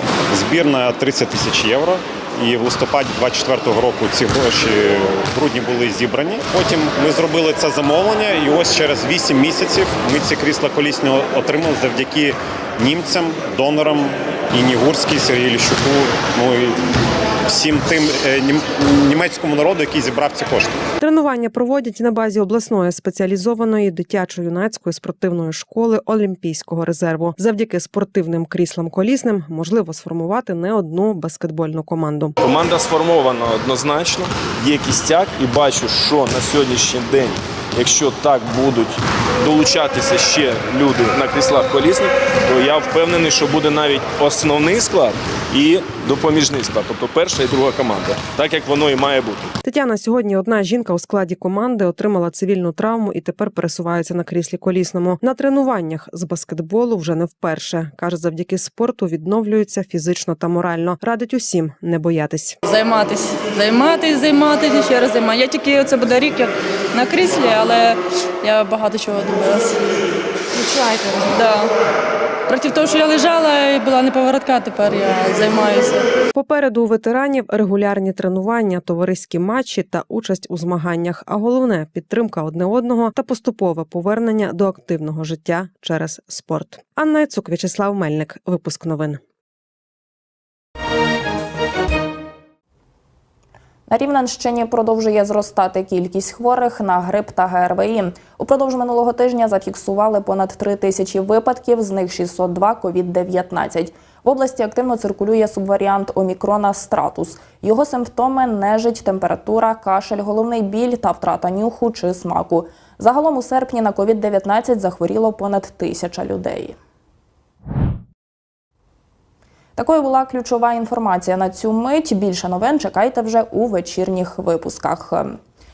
Збір на 30 тисяч євро. І в листопаді 24-го року ці гроші в грудні були зібрані. Потім ми зробили це замовлення, і ось через 8 місяців ми ці крісла колісні отримали завдяки німцям, донорам і Нігурській, Сергію Ліщуку, ну і всім тим е, німецькому народу, який зібрав ці кошти. Тренування проводять на базі обласної спеціалізованої дитячо-юнацької спортивної школи Олімпійського резерву. Завдяки спортивним кріслам колісним можливо сформувати не одну баскетбольну команду. Команда сформована однозначно, є кістяк, і бачу, що на сьогоднішній день, якщо так будуть долучатися ще люди на кріслах колісних, то я впевнений, що буде навіть основний склад і допоміжний склад, тобто перша і друга команда, так як воно і має бути. Тетяна сьогодні одна жінка у складі команди отримала цивільну травму і тепер пересувається на кріслі колісному. На тренуваннях з баскетболу вже не вперше. каже, завдяки спорту відновлюється фізично та морально. Радить усім не боятись. Займатись, займатись, займатись ще раз займатися. Я тільки це буде рік як на кріслі, але я багато чого добилася. Відчуваєте? Да. Проти того, що я лежала і була неповоротка, тепер я займаюся. Попереду у ветеранів регулярні тренування, товариські матчі та участь у змаганнях. А головне підтримка одне одного та поступове повернення до активного життя через спорт. Анна Яцук, В'ячеслав Мельник. Випуск новин. На Рівненщині продовжує зростати кількість хворих на грип та ГРВІ. Упродовж минулого тижня зафіксували понад 3 тисячі випадків, з них 602 – COVID-19. В області активно циркулює субваріант омікрона стратус. Його симптоми – нежить, температура, кашель, головний біль та втрата нюху чи смаку. Загалом у серпні на COVID-19 захворіло понад тисяча людей. Такою була ключова інформація на цю мить. Більше новин чекайте вже у вечірніх випусках.